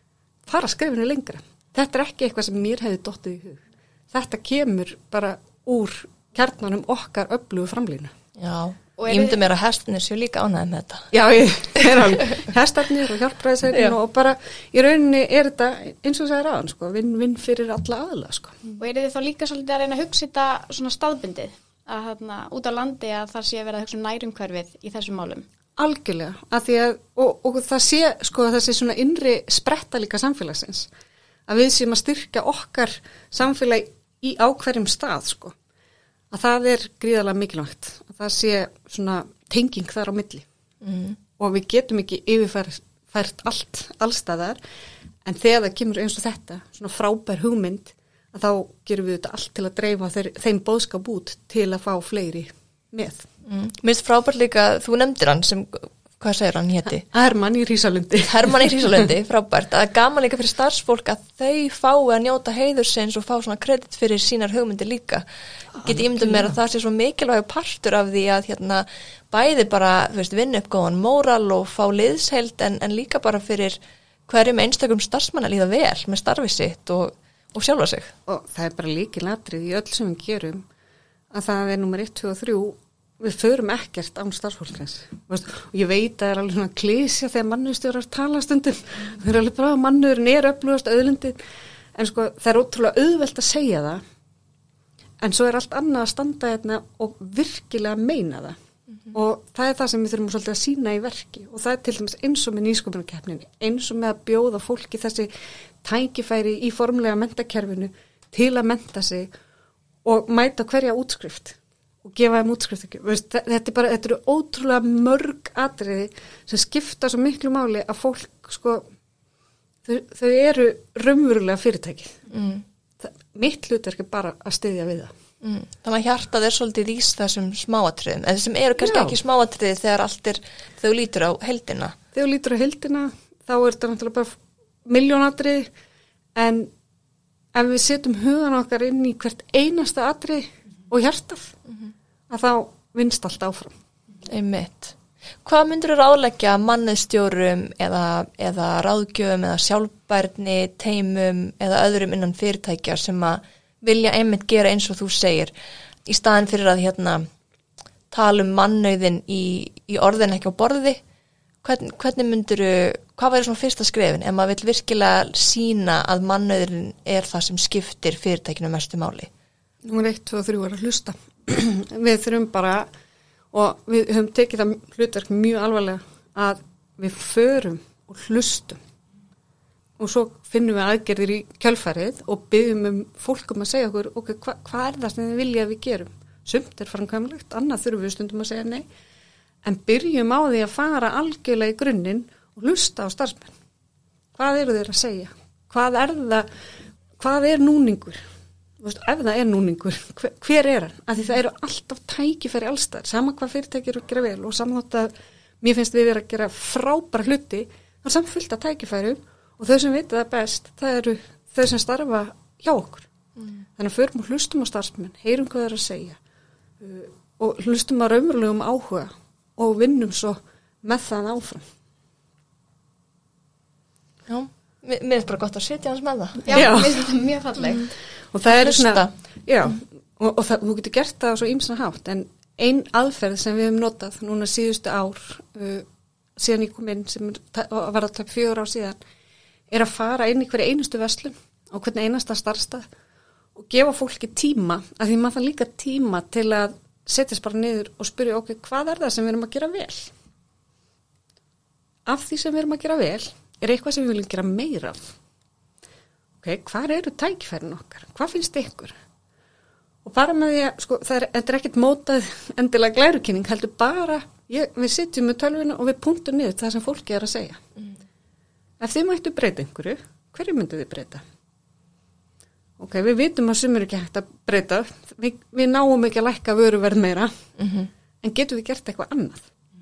fara skrifinu lengra. Þetta er ekki eitthvað sem mér hefði dottið í hug. Þetta kemur bara úr kjarnanum okkar öflugu framlýnu. já, ég myndi mér að hestinni séu líka ánæði með þetta. Já, ég er alveg hestarnir og hjálpræðisærin og bara í rauninni er þetta eins og það er aðan, sko, vinn-vinn fyrir alla aðla, sko. Og eru þið þá líka svolítið að reyna að hugsa þetta svona staðbundið að hérna út á landi að það sé að vera að hugsa um nærumhverfið í þessum málum? Algjörlega, að því að, og, og það sé, sko, þessi svona innri spretta líka samfélagsins, að við séum að styrka okkar samfélag í ákverjum stað, sko, að það er gríðarlega mikilvægt, það sé svona tenging þar á milli Mm. og við getum ekki yfirfært allt, allstaðar, en þegar það kemur eins og þetta, svona frábær hugmynd, að þá gerum við þetta allt til að dreifa þeir, þeim bóðskap út til að fá fleiri með. Mm. Mér finnst frábært líka, þú nefndir hann sem, hvað segir hann héti? Herman í Rísalundi. Herman í Hrísalundi, frábært, að gaman líka fyrir starfsfólk að þau fái að njóta heiðursins og fá svona kredit fyrir sínar hugmyndir líka. Get ég myndið mér að það sé svo mikilvæg partur af því að hérna bæði bara, vinna upp góðan móral og fá liðsheld en, en líka bara fyrir hverjum einstakum starfsmann að líða vel með starfi sitt og, og sjálfa sig. og það er bara líkilatrið í öll sem við gerum að það er nummer 1, 2 og 3 við förum ekkert án starfsfólkins og ég veit að það er alveg svona klísja þegar mannustjórar tala stundum. Þau eru alveg bara að mannurinn er öflugast auðlindin en sko það er ótrúlega auðvelt að segja það. En svo er allt annað að standa hérna og virkilega meina það. Mm -hmm. og það er það sem við þurfum svolítið að sína í verki. Og það er til dæmis eins og með nýsköpunarkeppninni eins og með að bjóða fólki þessi tækifæri í formlega mentakerfinu til að menta sig og mæta hverja útskrift og gefa þeim útskrift ekki. Þetta er bara, þetta eru ótrúlega mörg atriði sem skipta svo miklu máli að fólk sko, þau, þau eru raunverulega fyrirtækið. Mm mitt hlut er bara að styðja við það. Mm. Þannig að hjartað er svolítið ís þessum smáatriðum, en þessum eru kannski Já. ekki smáatriði þegar allt er, þau lítur á heldina. Þau lítur á heldina, þá er þetta náttúrulega bara miljónatriði, en ef við setjum hugan okkar inn í hvert einasta atrið og hjartað, mm -hmm. að þá vinst allt áfram. Einmitt. Hvað myndur þú ráðleggja mannestjórum eða, eða ráðgjöfum eða sjálfbærni, teimum eða öðrum innan fyrirtækja sem að vilja einmitt gera eins og þú segir í staðin fyrir að hérna tala um mannauðin í, í orðin ekki á borði Hvern, hvernig myndur þú, hvað væri svona fyrsta skrefin ef maður vil virkilega sína að mannauðin er það sem skiptir fyrirtækinu mestu máli? Númer 1, 2 og 3 er að hlusta. Við þurfum bara og við höfum tekið það hlutverk mjög alvarlega að við förum og hlustum. Og svo finnum við aðgerðir í kjálfarið og byggjum um fólkum að segja okkur ok, hva, hvað er það sem við vilja að við gerum? Sumt er framkvæmlegt, annað þurfum við stundum að segja nei. En byrjum á því að fara algjörlega í grunninn og hlusta á starfsmenn. Hvað eru þeir að segja? Hvað er það hvað er núningur veist, ef það er núningur, hver, hver er hann? Af því það eru alltaf tækifæri allstað, sama hvað fyrirtæki eru að gera vel og saman þátt að mér finnst við verið að gera frábæra hluti, það er saman fullt af tækifæri og þau sem vita það best, það eru þau sem starfa hjá okkur. Mm. Þannig að förum og hlustum á starfsmenn, heyrum hvað það er að segja uh, og hlustum á raunverulegum áhuga og vinnum svo með það áfram. Já, mér er bara gott að setja hans með það. Já, Já. mér finnst þetta mjög fallegt. Mm og það er svona já, og, og það, þú getur gert það á svo ýmsan hátt en einn aðferð sem við hefum notað núna síðustu ár uh, síðan ég kom inn sem var að taka fjögur ár síðan er að fara inn í hverja einustu veslum og hvernig einasta starfstað og gefa fólki tíma að því maður það líka tíma til að setjast bara niður og spyrja okkur hvað er það sem við erum að gera vel af því sem við erum að gera vel er eitthvað sem við viljum gera meira af? Ok, hvað eru tækifærin okkar, hvað finnst ykkur? Og bara með því að sko, það er, er ekkert mótað endilega glærukynning, heldur bara ég, við sitjum með tölvina og við punktum niður það sem fólki er að segja. Mm. ef þið mættu breyta einhverju hverju myndu þið breyta? Ok, við vitum að sumur ekki hægt að breyta. Við, við náum ekki að lækka vöruverð meira. Mm -hmm. en getum við gert eitthvað annað?